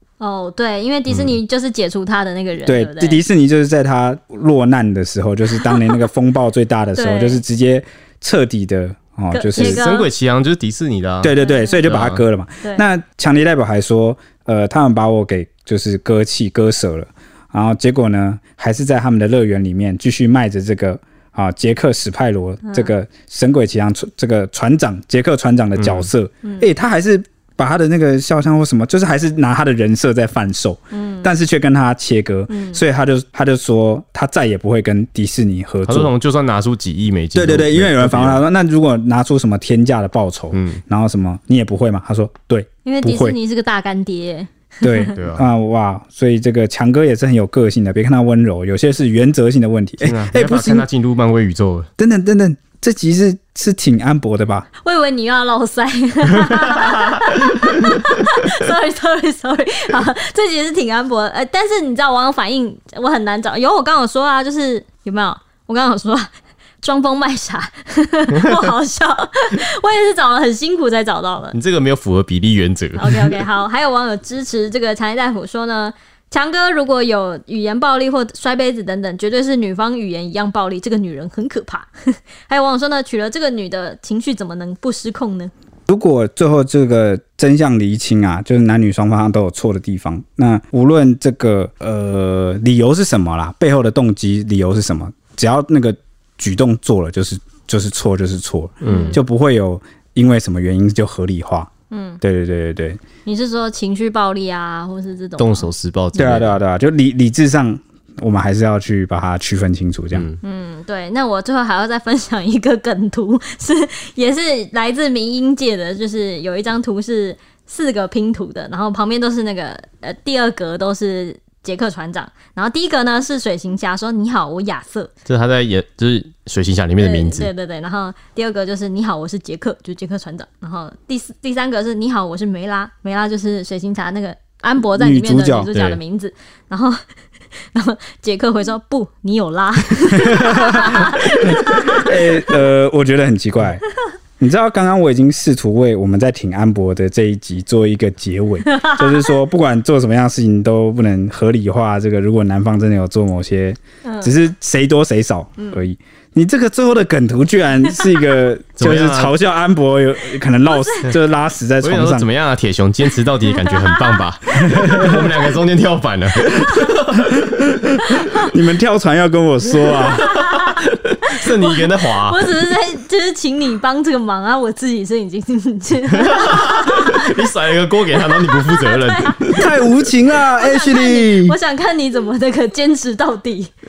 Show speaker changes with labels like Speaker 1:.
Speaker 1: 哦，对，因为迪士尼就是解除他的那个
Speaker 2: 嗯
Speaker 1: 人，
Speaker 2: 对
Speaker 1: 对，不
Speaker 2: 迪迪士尼就是在他落难的时候，就是当年那个风暴最大的时候，
Speaker 1: 对
Speaker 2: 就是直接彻底的哦，
Speaker 1: 割
Speaker 2: 就是
Speaker 1: 切割
Speaker 3: 神鬼奇航就是迪士尼的、啊，
Speaker 2: 对对对，所以就把它割了嘛。
Speaker 1: 对
Speaker 2: 那强尼代表还说，呃，他们把我给就是割弃割舍了，然后结果呢，还是在他们的乐园里面继续卖着这个。啊，杰克史派罗
Speaker 1: 嗯
Speaker 2: 这个神鬼奇航船这个船长，杰克船长的角
Speaker 1: 嗯
Speaker 2: 色，诶，他还是把他的那个肖像或什么，就是还是拿他的人设在贩售。嗯，但是却跟他切割，
Speaker 1: 嗯
Speaker 2: 所以他就他就说他再也不会跟迪士尼合
Speaker 3: 他说什
Speaker 2: 作。
Speaker 3: 么就算拿出几亿美金，
Speaker 2: 对对对，因为有人反问他
Speaker 3: 了，
Speaker 2: 说：“那如果拿出什么天价的报酬，
Speaker 3: 嗯
Speaker 2: 然后什么你也不会嘛？”他说：“ 对，
Speaker 1: 因为迪士尼是个大干爹，
Speaker 2: 对
Speaker 3: 对啊
Speaker 2: 哇！所以这个强哥也是很有个性的，别看他温柔，有些是原则性的问题。哎
Speaker 3: 天啊没办
Speaker 2: 哎、
Speaker 3: 法
Speaker 2: 不
Speaker 3: 看
Speaker 2: 行
Speaker 3: 他，进入漫威宇宙了，
Speaker 2: 等等等等，这集是是挺安博的吧？
Speaker 1: 我以为你又要 落塞，sorry sorry sorry，好，这集是挺安博的，呃，但是你知道网友反应我很难找，有我刚刚有说啊，就是有没有？我刚刚有说装疯卖 傻， 不好笑，我也是找了很辛苦才找到的。
Speaker 3: 你这个没有符合比例原则，
Speaker 1: OK OK，好，还有网友支持这个强尼大夫说呢，强哥如果有语言暴力或摔杯子等等，绝对是女方语言一样暴力，这个女人很可怕。 还有网友说呢，娶了这个女的情绪怎么能不失控呢？
Speaker 2: 如果最后这个真相厘清啊，就是男女双方都有错的地方，那无论这个呃理由是什么啦，背后的动机理由是什么，只要那个举动做了，就是就是错，就是错，
Speaker 3: 嗯，
Speaker 2: 就不会有因为什么原因就合理化。嗯，对对对对对，
Speaker 1: 你是说情绪暴力啊，或是这种
Speaker 3: 动手施暴之类
Speaker 2: 对啊，
Speaker 3: 的，
Speaker 2: 对啊，对啊，就理理智上，我们还是要去把它区分清楚，这样。
Speaker 1: 嗯，对，那我最后还要再分享一个梗图， 是也是来自民音界的，就是有一张图是四个拼图的，然后旁边都是那个呃第二格都是杰克船长，然后第一格呢是水行侠说你好，我亚瑟，
Speaker 3: 这是他在演，就是水行侠里面的名
Speaker 1: 对
Speaker 3: 字，
Speaker 1: 对对，然后第二个就是你好，我是杰克，就是杰克船长，然后第四第三个是你好，我是梅拉，梅拉就是水行侠那个安博在里面的
Speaker 2: 女
Speaker 1: 女
Speaker 2: 主角
Speaker 1: 主角的
Speaker 3: 对
Speaker 1: 名字，然后 然后杰克回说不，你有拉。
Speaker 2: 诶呃，我觉得很奇怪。你知道，刚刚我已经试图为我们在挺安博的这一集做一个结尾，就是说，不管做什么样的事情都不能合理化这个。如果男方真的有做某些，
Speaker 1: 嗯
Speaker 2: 只是谁多谁少而已。你这个最后的梗图居然是一个，
Speaker 3: 怎
Speaker 2: 就
Speaker 3: 么样
Speaker 2: 是
Speaker 3: 啊
Speaker 2: 嘲笑安博有可 能落死，就是拉死在
Speaker 3: 我就想
Speaker 2: 床
Speaker 3: 说
Speaker 2: 上
Speaker 3: 怎。么样啊，铁熊坚持到底，感觉很棒 吧？我们两个中间跳板了，
Speaker 2: 你们跳船要跟我说啊？
Speaker 3: 剩你一个人在滑啊、
Speaker 1: 我只是在，就是请你帮这个忙啊！我自己是已经
Speaker 3: 你甩了个锅给他，然后你不负责任，
Speaker 2: 太无情了
Speaker 1: 我想看你
Speaker 2: ，Ashley
Speaker 1: 我。想看你怎么那个坚持到底。